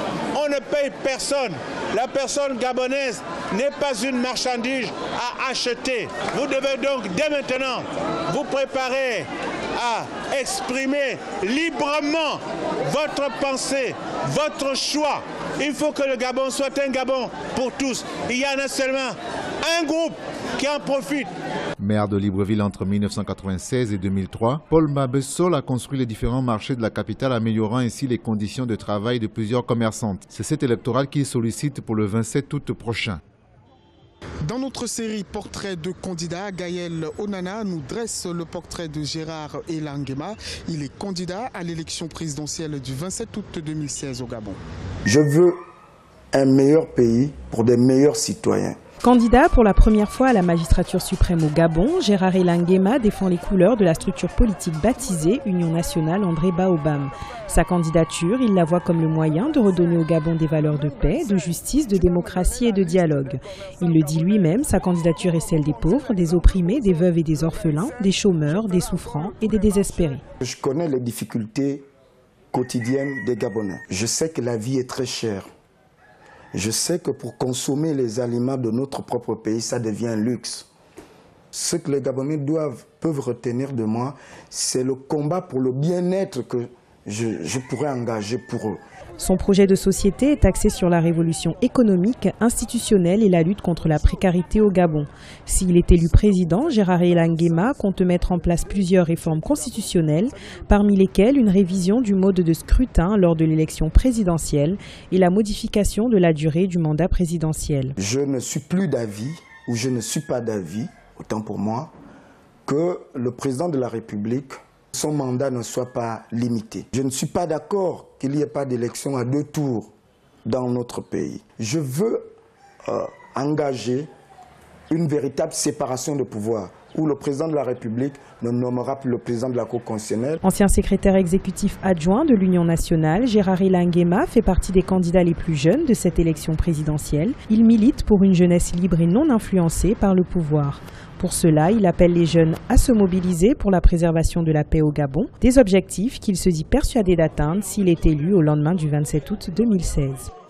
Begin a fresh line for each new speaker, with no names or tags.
On ne paye personne. La personne gabonaise n'est pas une marchandise à acheter. Vous devez donc dès maintenant vous préparer à exprimer librement votre pensée, votre choix. Il faut que le Gabon soit un Gabon pour tous. Il y en a seulement un groupe qui en profite.
Maire de Libreville entre 1996 et 2003, Paul Mabessol a construit les différents marchés de la capitale, améliorant ainsi les conditions de travail de plusieurs commerçantes. C'est cet électoral qu'il sollicite pour le 27 août prochain.
Dans notre série Portrait de candidat, Gaël Onana nous dresse le portrait de Gérard Elangema. Il est candidat à l'élection présidentielle du 27 août 2016 au Gabon.
Je veux un meilleur pays pour des meilleurs citoyens.
Candidat pour la première fois à la magistrature suprême au Gabon, Gérard Elangema défend les couleurs de la structure politique baptisée Union nationale André Baobam. Sa candidature, il la voit comme le moyen de redonner au Gabon des valeurs de paix, de justice, de démocratie et de dialogue. Il le dit lui-même, sa candidature est celle des pauvres, des opprimés, des veuves et des orphelins, des chômeurs, des souffrants et des désespérés.
Je connais les difficultés quotidiennes des Gabonais. Je sais que la vie est très chère. Je sais que pour consommer les aliments de notre propre pays, ça devient un luxe. Ce que les Gabonais doivent, peuvent retenir de moi, c'est le combat pour le bien-être que je, je pourrais engager pour eux.
Son projet de société est axé sur la révolution économique, institutionnelle et la lutte contre la précarité au Gabon. S'il est élu président, Gérard Elangema compte mettre en place plusieurs réformes constitutionnelles, parmi lesquelles une révision du mode de scrutin lors de l'élection présidentielle et la modification de la durée du mandat présidentiel.
Je ne suis plus d'avis, ou je ne suis pas d'avis, autant pour moi, que le président de la République son mandat ne soit pas limité. Je ne suis pas d'accord qu'il n'y ait pas d'élection à deux tours dans notre pays. Je veux euh, engager une véritable séparation de pouvoir où le président de la République ne nommera plus le président de la Cour constitutionnelle.
Ancien secrétaire exécutif adjoint de l'Union nationale, Gérard Elangema fait partie des candidats les plus jeunes de cette élection présidentielle. Il milite pour une jeunesse libre et non influencée par le pouvoir. Pour cela, il appelle les jeunes à se mobiliser pour la préservation de la paix au Gabon, des objectifs qu'il se dit persuadé d'atteindre s'il est élu au lendemain du 27 août 2016.